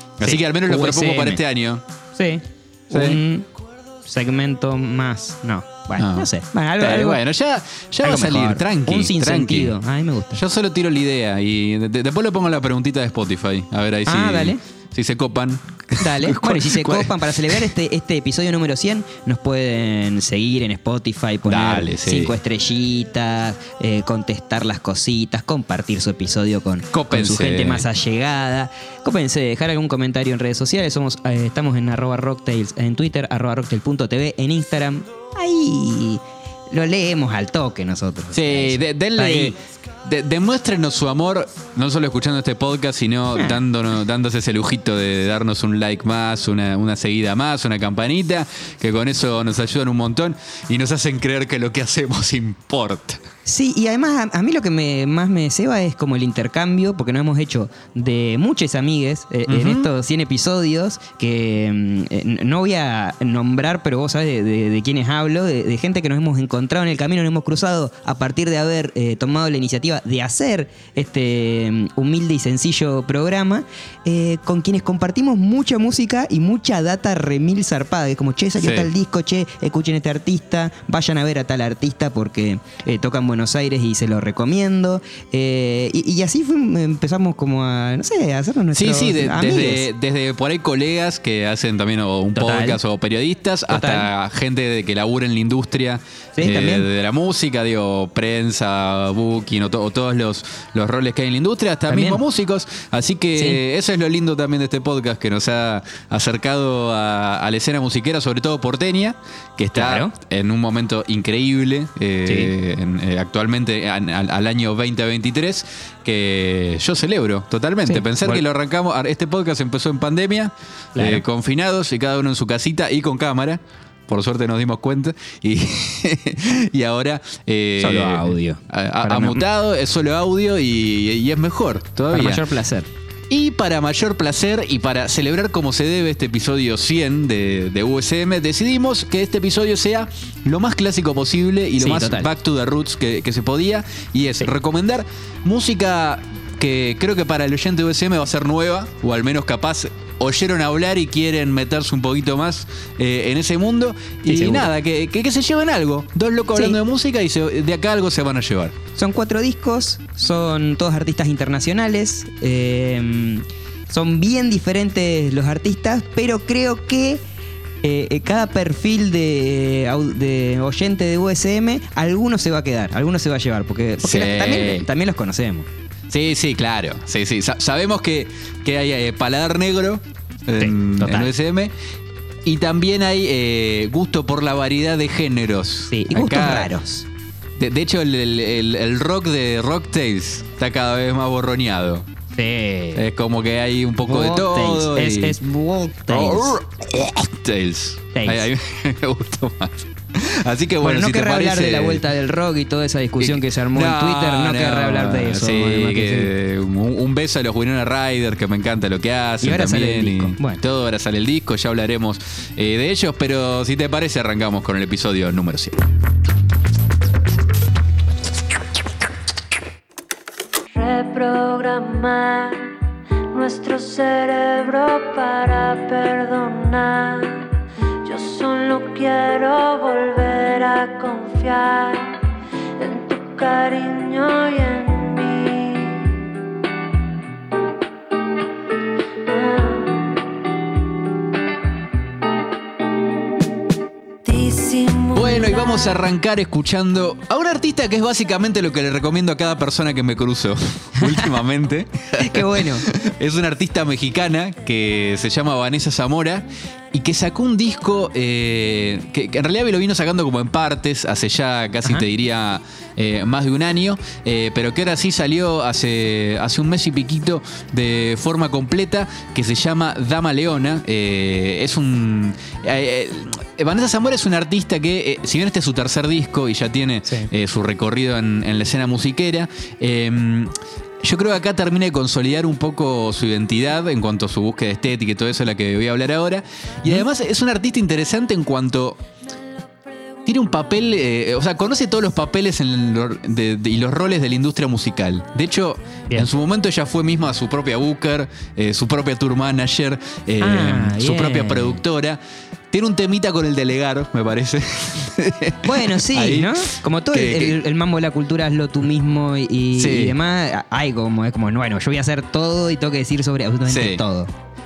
Así Sí. que al menos lo propongo USM. para este año. Sí. Sí. Un segmento más. No. Bueno, Ah. no sé. Bueno, algo, Pero algo- bueno, ya, ya va a salir, mejor. tranqui. Un tranqui. sinsentido. A mí me gusta. Yo solo tiro la idea y de- de- después le pongo la preguntita de Spotify. A ver ahí Ah, si, dale. Si se copan. Dale. Bueno, y si se ¿Cuál- copan para celebrar este, este episodio número 100, nos pueden seguir en Spotify, poner Dale, sí. cinco estrellitas, eh, contestar las cositas, compartir su episodio con, su gente más allegada. Cópense, dejar algún comentario en redes sociales. Somos, eh, estamos en arroba rocktails en Twitter, arroba rocktail.tv, en Instagram. Ahí lo leemos al toque nosotros. Sí, de- denle. De- demuéstrenos su amor, no solo escuchando este podcast, sino Ah. dándonos, dándose ese lujito de darnos un like más, una, una seguida más, una campanita, que con eso nos ayudan un montón y nos hacen creer que lo que hacemos importa. Sí, y además a, a mí lo que me, más me ceba es como el intercambio, porque nos hemos hecho de muchas amigues eh, en estos 100 episodios, que mm, eh, no voy a nombrar, pero vos sabés de, de- de quiénes hablo, de, de gente que nos hemos encontrado en el camino, nos hemos cruzado a partir de haber eh, tomado la iniciativa de hacer este mm, humilde y sencillo programa, eh, con quienes compartimos mucha música y mucha data remil zarpada, que es como, che, salió Sí. tal disco, che, escuchen este artista, vayan a ver a tal artista porque toca en Buenos Aires y se lo recomiendo. Eh, y, y así empezamos como a, no sé, a hacernos Sí, nuestros sí, de- amigues. desde, desde por ahí colegas que hacen también o un Total. podcast o periodistas, hasta gente de que labura en la industria Sí, eh, de la música, digo, prensa, booking o, to- o todos los, los roles que hay en la industria, hasta mismos músicos. Así que Sí. eso es lo lindo también de este podcast que nos ha acercado a, a la escena musiquera, sobre todo porteña, que está Claro. en un momento increíble eh, en- eh, actualmente an- al, al año 2023 que yo celebro totalmente. Sí. Pensar Bueno. que lo arrancamos, este podcast empezó en pandemia, Claro. eh, confinados y cada uno en su casita y con cámara. Por suerte nos dimos cuenta y, y ahora eh, Solo audio. Ha, mutado, es solo audio y, y es mejor Para todavía. mayor placer. Y para mayor placer y para celebrar como se debe este episodio 100 de, de USM, decidimos que este episodio sea lo más clásico posible y lo Sí, más total. back to the roots que, que se podía. Y es recomendar música que creo que para el oyente de USM va a ser nueva, o al menos capaz oyeron hablar y quieren meterse un poquito más eh, en ese mundo. Sí, y seguro. nada, que, que- que se lleven algo. Dos locos Sí. hablando de música y se- de acá algo se van a llevar. Son cuatro discos, son todos artistas internacionales, eh, son bien diferentes los artistas, pero creo que eh, eh, cada perfil de, oyente de USM, alguno se va a quedar, alguno se va a llevar, porque, porque Sí. las- también, también los conocemos. Sí, sí, claro. Sí, sí. Sa- sabemos que, que hay eh, paladar negro en, Sí, total. en USM. Y también hay eh, gusto por la variedad de géneros. Sí, y gustos Acá- raros. De, de hecho, el, el- el- el rock de Rocktails está cada vez más borroneado. Sí. Es como que hay un poco de todo. Es, y- es. Rocktails. Tales. Ahí me gustó más. Así que Bueno, bueno, no si te querrá hablar parece- de la vuelta del rock y toda esa discusión que se armó en Twitter, no, querrá hablar de eso. Sí, además que que un, beso a los Winona Ryder, que me encanta lo que hacen Y ahora sale también. el disco. y Bueno. Todo ahora sale el disco, ya hablaremos eh, de ellos, pero si te parece, arrancamos con el episodio número 100. Reprogramar nuestro cerebro para perdonar. Quiero volver a confiar en tu cariño y en mí. Ah. Bueno, y vamos vamos a arrancar escuchando a un artista que es básicamente lo que le recomiendo a cada persona que me cruzo últimamente. Qué bueno. Es una artista mexicana que se llama Vanessa Zamora y que sacó un disco eh, que, que en realidad lo vino sacando como en partes, hace ya casi Ajá. te diría eh, más de un año, eh, pero que ahora sí salió hace, hace un mes y piquito de forma completa, que se llama Dama Leona. Es un... Vanessa Zamora es una artista que, si bien este es su tercer disco y ya tiene Sí. su recorrido en, en la escena musiquera, yo creo que acá termina de consolidar un poco su identidad en cuanto a su búsqueda estética y todo eso de la que voy a hablar ahora. Y además es un artista interesante en cuanto tiene un papel, eh, o sea, conoce todos los papeles en lo- de- de- y los roles de la industria musical. De hecho, Bien. en su momento ella fue misma su propia booker, eh, su propia tour manager, eh, Ah, su propia productora. Tiene un temita con el delegar, me parece. Bueno, sí, Ahí. ¿no? Como todo Que- el, el- el mambo de la cultura, hazlo tú mismo y, demás. Hay como, es como, bueno, yo voy a hacer todo y tengo que decir sobre absolutamente Sí. todo.